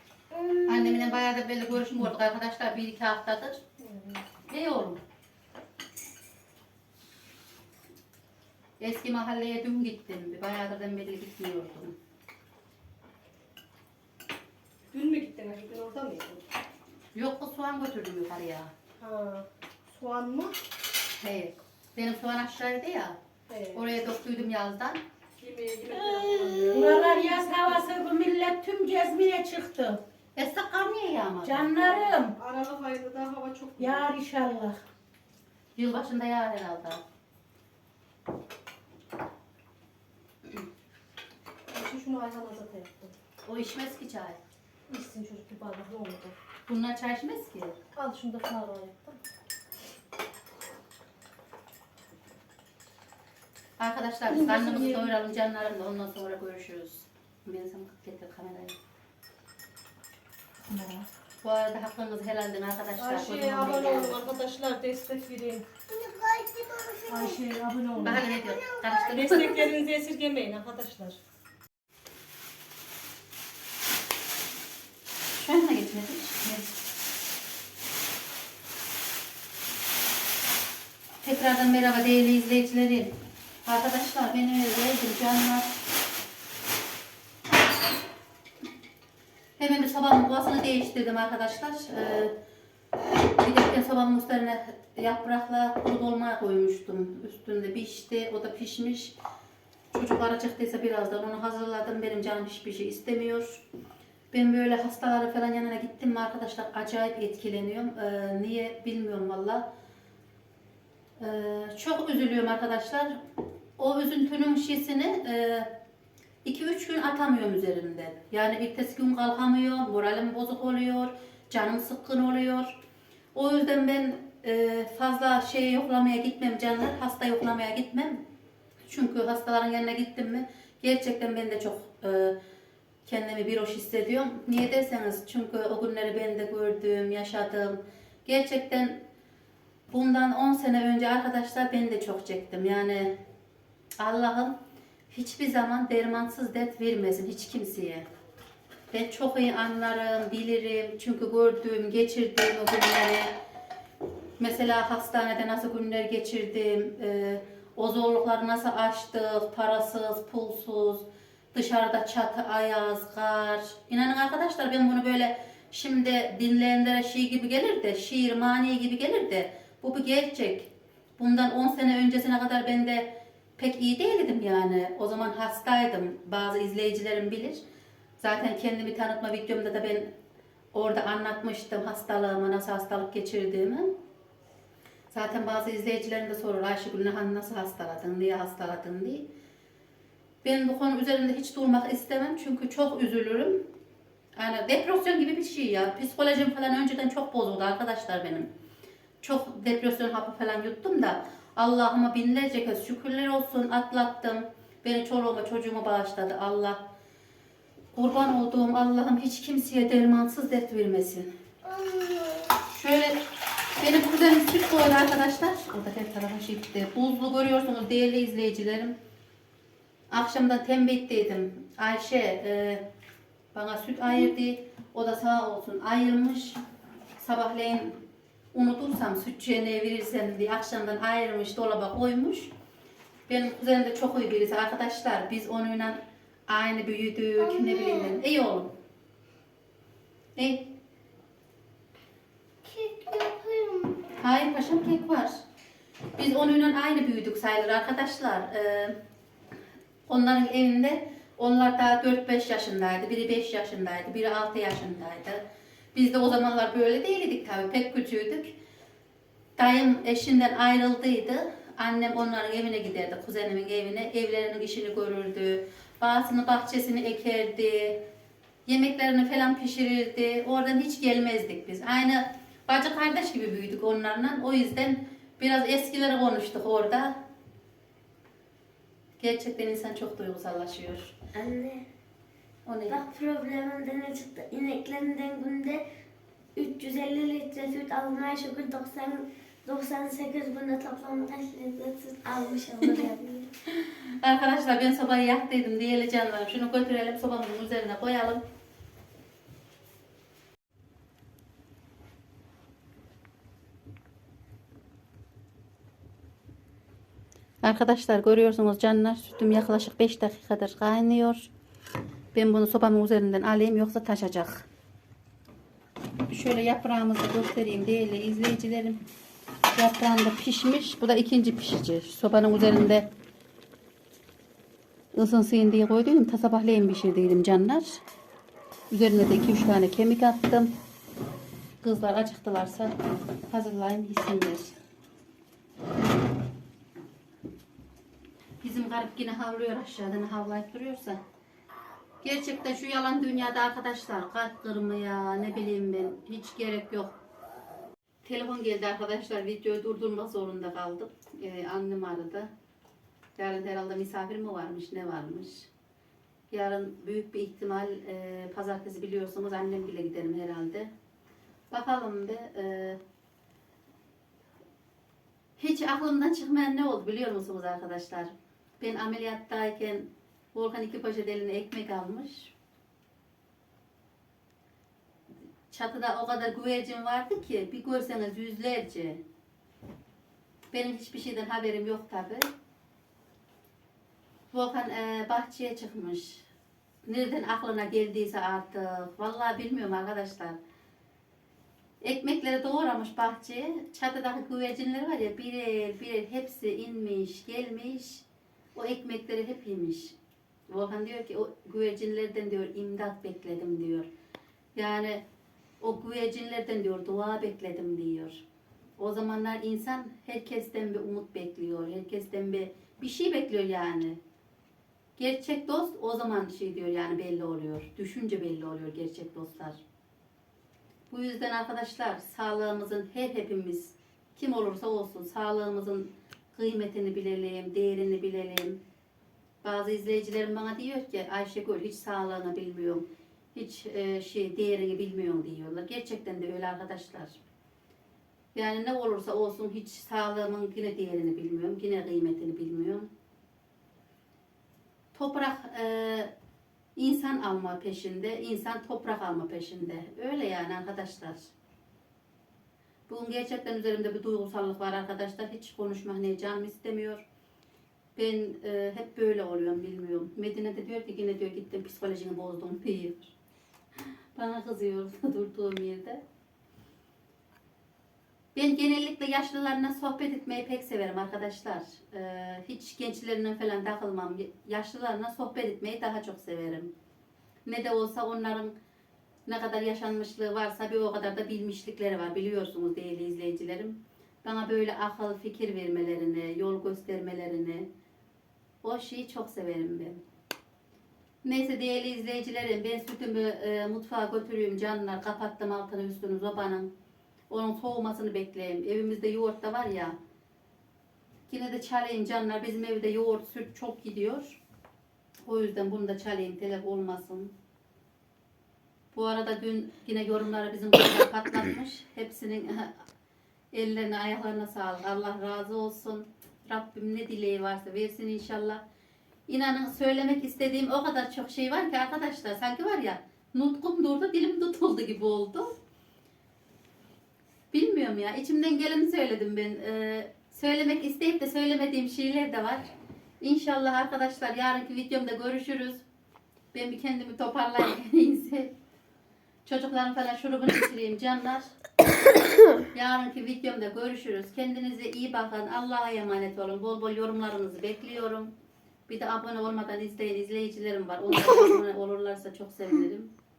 Annemle bayağı da böyle görüşmüyorduk arkadaşlar. Bir iki haftadır. Ne oğlum? Eski mahalleye dün gittim. Bayağıdır beri gitmiyordum. Dün mü gittin? Dün orada mıydın? Yok kız soğan götürdüm yukarıya. Ha. Soğan mı? Hayır. Benim soğan aşağıydı ya. Evet. Oraya doktuydum yazdan. Yemeğe yemek. Buralar yaz havası bu millet tüm gezmeye çıktı. Esnaf kar niye yağmadı? Canlarım Aralık ayında da hava çok güzel. yar inşallah. Yılbaşında yağar herhalde. Ben şimdi şunu Ayhan Azat'a yaptım. O içmez ki çay. İçsin çocuk bir bardak ne olacak? Bunlar çay içmez ki. Al şunu da Faruk'a yaptım. Arkadaşlar biz karnımızı doyuralım canlarımla ondan sonra görüşürüz. Ben sana getir kamerayı. Bu arada hakkınızı helal edin arkadaşlar. Ayşe'ye abone olun arkadaşlar destek verin. Ayşe'ye abone olun. Bak hele ne diyor? Karıştırma. Desteklerinizi esirgemeyin arkadaşlar. Şu an da geçmedi. Evet. Tekrardan merhaba değerli izleyicilerim. Arkadaşlar beni verdim canlar. Hemen bir sabahın kovasını değiştirdim arkadaşlar. Ee, giderken sabahın üstlerine yaprakla kuru dolma koymuştum. Üstünde pişti. O da pişmiş. Çocuklar acıktıysa birazdan onu hazırladım. Benim canım hiçbir şey istemiyor. Ben böyle hastalara falan yanına gittim mi arkadaşlar acayip etkileniyorum. Ee, niye bilmiyorum valla. Ee, çok üzülüyorum arkadaşlar. O üzüntünün şişini 2-3 gün atamıyorum üzerimde. Yani ertesi gün kalkamıyor, moralim bozuk oluyor, canım sıkkın oluyor. O yüzden ben e, fazla şey yoklamaya gitmem canlar, hasta yoklamaya gitmem. Çünkü hastaların yanına gittim mi gerçekten ben de çok e, kendimi bir hoş hissediyorum. Niye derseniz çünkü o günleri ben de gördüm, yaşadım. Gerçekten bundan 10 sene önce arkadaşlar ben de çok çektim. Yani Allah'ım hiçbir zaman dermansız dert vermesin hiç kimseye. Ben çok iyi anlarım, bilirim. Çünkü gördüğüm, geçirdiğim o günleri. Mesela hastanede nasıl günler geçirdim, e, o zorlukları nasıl aştık, parasız, pulsuz, dışarıda çatı, ayaz, kar. İnanın arkadaşlar ben bunu böyle şimdi dinleyenlere şey gibi gelir de, şiir, mani gibi gelir de bu bir gerçek. Bundan 10 sene öncesine kadar ben de pek iyi değildim yani. O zaman hastaydım. Bazı izleyicilerim bilir. Zaten kendimi tanıtma videomda da ben orada anlatmıştım hastalığımı, nasıl hastalık geçirdiğimi. Zaten bazı izleyicilerim de sorur Ayşegül Nahan nasıl hastaladın, niye hastaladın diye. Ben bu konu üzerinde hiç durmak istemem çünkü çok üzülürüm. Yani depresyon gibi bir şey ya. Psikolojim falan önceden çok bozuldu arkadaşlar benim. Çok depresyon hapı falan yuttum da Allah'ıma binlerce kez şükürler olsun atlattım. Beni çoluğuma çocuğuma bağışladı Allah. Kurban olduğum Allah'ım hiç kimseye dermansız dert vermesin. Şöyle benim kuzenim süt koydu arkadaşlar. O da her tarafa şitti. Buzlu görüyorsunuz değerli izleyicilerim. Akşamdan tembih ettiydim. Ayşe e, bana süt ayırdı. O da sağ olsun ayırmış. Sabahleyin unutursam sütçüye ne verirsem diye akşamdan ayırmış dolaba koymuş. Benim kuzenim de çok iyi birisi arkadaşlar. Biz onunla aynı büyüdük ne bileyim ben. İyi oğlum. İyi. Kek yapıyorum. Hayır paşam kek var. Biz onunla aynı büyüdük sayılır arkadaşlar. Ee, onların evinde onlar daha 4-5 yaşındaydı. Biri 5 yaşındaydı, biri 6 yaşındaydı. Biz de o zamanlar böyle değildik tabii. Pek küçüğüydük. Dayım eşinden ayrıldıydı. Annem onların evine giderdi, kuzenimin evine. Evlerinin işini görürdü. Bağısını, bahçesini ekerdi. Yemeklerini falan pişirirdi. Oradan hiç gelmezdik biz. Aynı bacı kardeş gibi büyüdük onlarla. O yüzden biraz eskileri konuştuk orada. Gerçekten insan çok duygusallaşıyor. Anne O ne? bak problemimden ne çıktı? İneklerinden günde 350 litre süt almaya şükür 90 98 günde toplam kaç litre süt almış olur yani. Arkadaşlar ben sobayı yaktıydım değerli canlarım. Şunu götürelim sobamızın üzerine koyalım. Arkadaşlar görüyorsunuz canlar sütüm yaklaşık 5 dakikadır kaynıyor. Ben bunu sobamın üzerinden alayım yoksa taşacak. Şöyle yaprağımızı göstereyim değerli izleyicilerim. Yaprağım pişmiş. Bu da ikinci pişici. Sobanın üzerinde ısınsın diye koydum. Ta sabahleyin pişirdiydim canlar. Üzerine de 2-3 tane kemik attım. Kızlar acıktılarsa hazırlayayım yesinler. Bizim garip yine havlıyor aşağıdan havlayıp duruyorsa. Gerçekten şu yalan dünyada arkadaşlar kalp kırmaya ne bileyim ben hiç gerek yok. Telefon geldi arkadaşlar videoyu durdurmak zorunda kaldım. Ee, annem aradı. Yarın herhalde misafir mi varmış ne varmış. Yarın büyük bir ihtimal e, pazartesi biliyorsunuz annem bile giderim herhalde. Bakalım be. E, hiç aklımdan çıkmayan ne oldu biliyor musunuz arkadaşlar? Ben ameliyattayken Volkan iki poşet eline ekmek almış. Çatıda o kadar güvercin vardı ki bir görseniz yüzlerce. Benim hiçbir şeyden haberim yok tabi. Volkan e, bahçeye çıkmış. Nereden aklına geldiyse artık. Vallahi bilmiyorum arkadaşlar. Ekmekleri doğramış bahçeye. Çatıdaki güvercinler var ya birer birer hepsi inmiş gelmiş. O ekmekleri hep yemiş. Volkan diyor ki o güvercinlerden diyor imdat bekledim diyor. Yani o güvercinlerden diyor dua bekledim diyor. O zamanlar insan herkesten bir umut bekliyor. Herkesten bir bir şey bekliyor yani. Gerçek dost o zaman şey diyor yani belli oluyor. Düşünce belli oluyor gerçek dostlar. Bu yüzden arkadaşlar sağlığımızın her hepimiz kim olursa olsun sağlığımızın kıymetini bilelim, değerini bilelim. Bazı izleyicilerim bana diyor ki Ayşegül hiç sağlığını bilmiyorum. Hiç e, şey değerini bilmiyorum diyorlar. Gerçekten de öyle arkadaşlar. Yani ne olursa olsun hiç sağlığımın yine değerini bilmiyorum. Yine kıymetini bilmiyorum. Toprak e, insan alma peşinde, insan toprak alma peşinde. Öyle yani arkadaşlar. Bugün gerçekten üzerimde bir duygusallık var arkadaşlar. Hiç konuşmak ne canım istemiyor. Ben e, hep böyle oluyorum bilmiyorum. Medine de diyor ki yine diyor gittim psikolojini bozdum diyor. Bana kızıyor durduğum yerde. Ben genellikle yaşlılarla sohbet etmeyi pek severim arkadaşlar. Ee, hiç gençlerine falan takılmam. Yaşlılarla sohbet etmeyi daha çok severim. Ne de olsa onların ne kadar yaşanmışlığı varsa bir o kadar da bilmişlikleri var. Biliyorsunuz değerli izleyicilerim. Bana böyle akıl, fikir vermelerini, yol göstermelerini o şeyi çok severim ben. Neyse değerli izleyicilerim ben sütümü e, mutfağa götürüyorum canlar. Kapattım altını üstünü sobanın. Onun soğumasını bekleyeyim. Evimizde yoğurt da var ya. Yine de çalayım canlar. Bizim evde yoğurt, süt çok gidiyor. O yüzden bunu da çalayım. Telef olmasın. Bu arada dün yine yorumlara bizim patlatmış. Hepsinin ellerine, ayaklarına sağlık. Allah razı olsun. Rabbim ne dileği varsa versin inşallah. İnanın söylemek istediğim o kadar çok şey var ki arkadaşlar. Sanki var ya nutkum durdu, dilim tutuldu gibi oldu. Bilmiyorum ya. içimden geleni söyledim ben. Ee, söylemek isteyip de söylemediğim şeyler de var. İnşallah arkadaşlar yarınki videomda görüşürüz. Ben bir kendimi toparlayayım. Çocukların falan şurubunu içireyim canlar. Yarınki videomda görüşürüz. Kendinize iyi bakın. Allah'a emanet olun. Bol bol yorumlarınızı bekliyorum. Bir de abone olmadan izleyen izleyicilerim var. Onlar abone olurlarsa çok sevinirim.